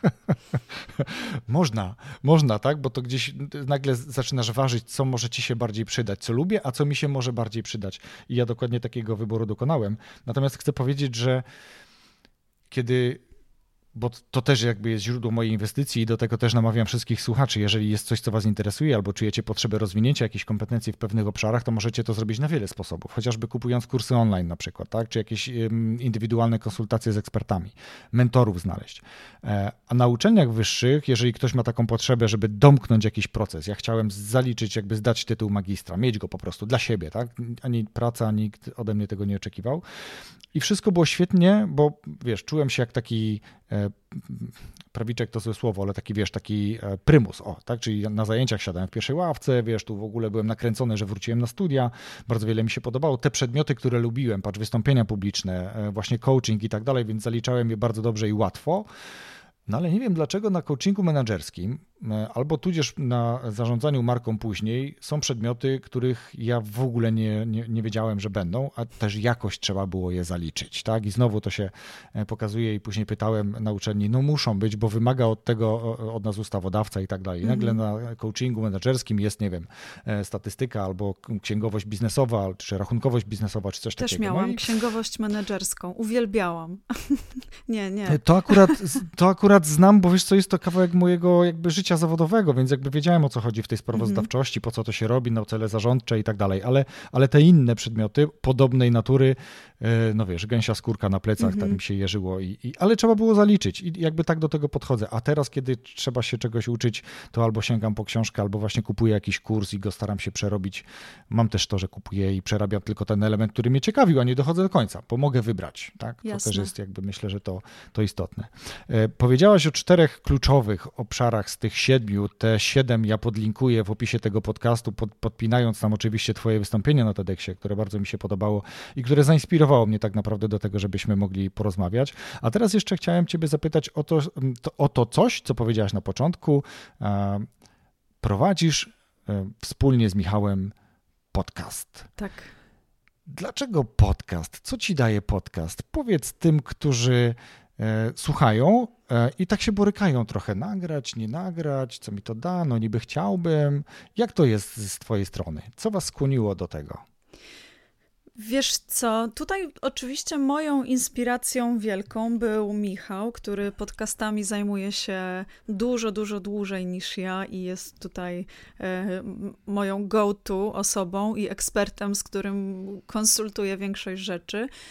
można, można, tak? Bo to gdzieś nagle zaczynasz ważyć, co może ci się bardziej przydać, co lubię, a co mi się może bardziej przydać. I ja dokładnie takiego wyboru dokonałem. Natomiast chcę powiedzieć, że kiedy bo to też jakby jest źródło mojej inwestycji i do tego też namawiam wszystkich słuchaczy. Jeżeli jest coś, co Was interesuje, albo czujecie potrzebę rozwinięcia jakichś kompetencji w pewnych obszarach, to możecie to zrobić na wiele sposobów, chociażby kupując kursy online na przykład, tak? czy jakieś indywidualne konsultacje z ekspertami, mentorów znaleźć. E, a na uczelniach wyższych, jeżeli ktoś ma taką potrzebę, żeby domknąć jakiś proces, ja chciałem zaliczyć, jakby zdać tytuł magistra, mieć go po prostu dla siebie, tak? Ani praca, nikt ode mnie tego nie oczekiwał. I wszystko było świetnie, bo wiesz, czułem się jak taki prawiczek to złe słowo, ale taki, wiesz, taki e, prymus, o, tak, czyli na zajęciach siadałem w pierwszej ławce, wiesz, tu w ogóle byłem nakręcony, że wróciłem na studia, bardzo wiele mi się podobało. Te przedmioty, które lubiłem, patrz, wystąpienia publiczne, e, właśnie coaching i tak dalej, więc zaliczałem je bardzo dobrze i łatwo. No ale nie wiem dlaczego na coachingu menedżerskim E, albo tudzież na zarządzaniu marką później są przedmioty, których ja w ogóle nie, nie, nie, wiedziałem, że będą, a też jakoś trzeba było je zaliczyć. Tak? I znowu to się e, pokazuje i później pytałem na uczelni, no muszą być, bo wymaga od tego od nas ustawodawca i tak dalej. Nagle mhm. na coachingu menedżerskim jest, nie wiem, e, statystyka albo księgowość biznesowa, czy rachunkowość biznesowa, czy coś też takiego. Też miałam no i... księgowość menedżerską, uwielbiałam. nie, nie. To akurat, to akurat znam, bo wiesz co, jest to kawałek mojego jakby życia zawodowego, więc jakby wiedziałem o co chodzi w tej sprawozdawczości, po co to się robi, na cele zarządcze i tak dalej, ale, ale te inne przedmioty podobnej natury E, no wiesz, gęsia skórka na plecach, tak mhm. mi się jeżyło, i, i, ale trzeba było zaliczyć i jakby tak do tego podchodzę. A teraz, kiedy trzeba się czegoś uczyć, to albo sięgam po książkę, albo właśnie kupuję jakiś kurs i go staram się przerobić. Mam też to, że kupuję i przerabiam tylko ten element, który mnie ciekawił, a nie dochodzę do końca, bo mogę wybrać, tak? To też jest jakby, myślę, że to, to istotne. E, Powiedziałaś o czterech kluczowych obszarach z tych siedmiu. Te siedem ja podlinkuję w opisie tego podcastu, pod, podpinając tam oczywiście Twoje wystąpienie na TEDxie, które bardzo mi się podobało i które zainspirowało mnie tak naprawdę do tego, żebyśmy mogli porozmawiać. A teraz jeszcze chciałem Ciebie zapytać o to, to o to coś, co powiedziałaś na początku. Prowadzisz e, wspólnie z Michałem podcast. Tak. Dlaczego podcast? Co ci daje podcast? Powiedz tym, którzy e, słuchają e, i tak się borykają trochę. Nagrać, nie nagrać, co mi to da, no niby chciałbym. Jak to jest z twojej strony? Co was skłoniło do tego? Wiesz co, tutaj oczywiście moją inspiracją wielką był Michał, który podcastami zajmuje się dużo, dużo dłużej niż ja i jest tutaj e, moją go-to osobą i ekspertem, z którym konsultuję większość rzeczy.